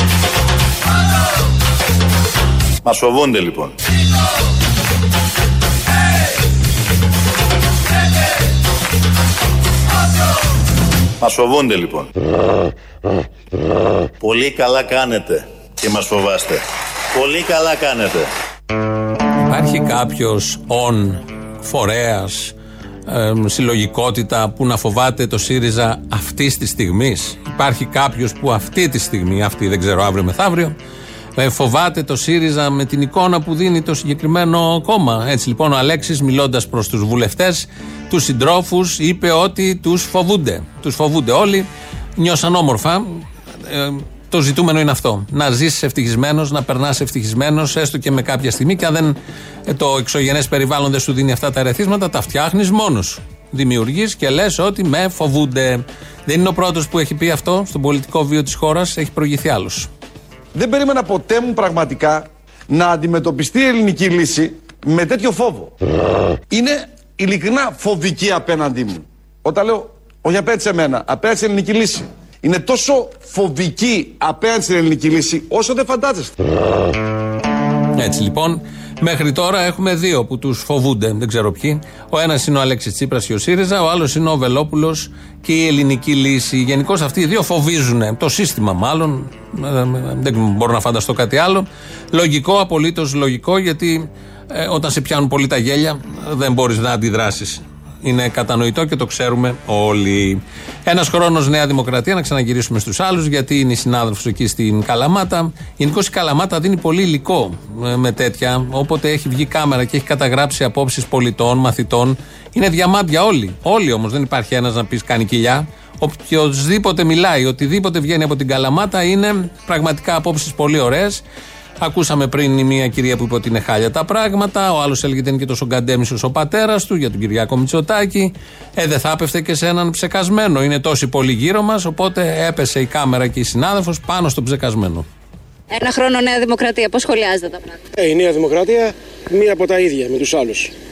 Μας φοβούνται λοιπόν. Μας φοβούνται λοιπόν. Πολύ καλά κάνετε και μας φοβάστε. Πολύ καλά κάνετε. Υπάρχει κάποιος ον φορέας, συλλογικότητα που να φοβάται το ΣΥΡΙΖΑ αυτής της στιγμής; Υπάρχει κάποιος που αυτή τη στιγμή, αυτή δεν ξέρω αύριο μεθαύριο, ε, φοβάται το ΣΥΡΙΖΑ με την εικόνα που δίνει το συγκεκριμένο κόμμα. Έτσι λοιπόν ο Αλέξης μιλώντας προς τους βουλευτές, τους συντρόφους, είπε ότι τους φοβούνται. Τους φοβούνται όλοι, νιώσαν όμορφα. Ε, το ζητούμενο είναι αυτό. Να ζήσεις ευτυχισμένος, να περνάς ευτυχισμένος, έστω και με κάποια στιγμή. Και αν δεν, ε, το εξωγενές περιβάλλον δεν σου δίνει αυτά τα ερεθίσματα, τα φτιάχνεις μόνος σου. Δημιουργείς και λες ότι με φοβούνται. Δεν είναι ο πρώτος που έχει πει αυτό στον πολιτικό βίο της χώρας, έχει προηγηθεί άλλος. Δεν περίμενα ποτέ μου πραγματικά να αντιμετωπιστεί η ελληνική λύση με τέτοιο φόβο. Είναι ειλικρινά φοβική απέναντί μου. Όταν λέω, όχι απέναντι σε μένα, απέναντι στην ελληνική λύση. Είναι τόσο φοβική απέναντι στην ελληνική λύση όσο δεν φαντάζεστε. Έτσι λοιπόν, μέχρι τώρα έχουμε δύο που τους φοβούνται, δεν ξέρω ποιοι. Ο ένας είναι ο Αλέξης Τσίπρας και ο ΣΥΡΙΖΑ, ο άλλος είναι ο Βελόπουλος και η ελληνική λύση. Γενικώς αυτοί οι δύο φοβίζουν το σύστημα, μάλλον. Ε, ε, Δεν μπορώ να φανταστώ κάτι άλλο. Λογικό, απολύτως λογικό, γιατί ε, όταν σε πιάνουν πολύ τα γέλια, δεν μπορείς να αντιδράσεις. Είναι κατανοητό και το ξέρουμε όλοι. Ένας χρόνος Νέα Δημοκρατία, να ξαναγυρίσουμε στους άλλους, γιατί είναι η συνάδελφος εκεί στην Καλαμάτα. Γενικώ η Καλαμάτα δίνει πολύ υλικό ε, με τέτοια. Όποτε έχει βγει κάμερα και έχει καταγράψει απόψεις πολιτών, μαθητών, είναι διαμάντια όλοι. Όλοι όμως, δεν υπάρχει ένας να πεις κάνει κοιλιά. Οποιοδήποτε μιλάει, οτιδήποτε βγαίνει από την Καλαμάτα είναι πραγματικά απόψεις πολύ ωραίες. Ακούσαμε πριν η μία κυρία που είπε ότι είναι χάλια τα πράγματα. Ο άλλος έλεγε ότι είναι και τόσο γκαντέμισος ο πατέρας του για τον Κυριάκο Μητσοτάκη. Ε, δεν θα έπεφτε και σε έναν ψεκασμένο. Είναι τόσοι πολλοί γύρω μας. Οπότε έπεσε η κάμερα και η συνάδελφος πάνω στον ψεκασμένο. Ένα χρόνο Νέα Δημοκρατία, πώς σχολιάζετε τα πράγματα; Ε, η Νέα Δημοκρατία μία από τα ίδια με τους άλλους.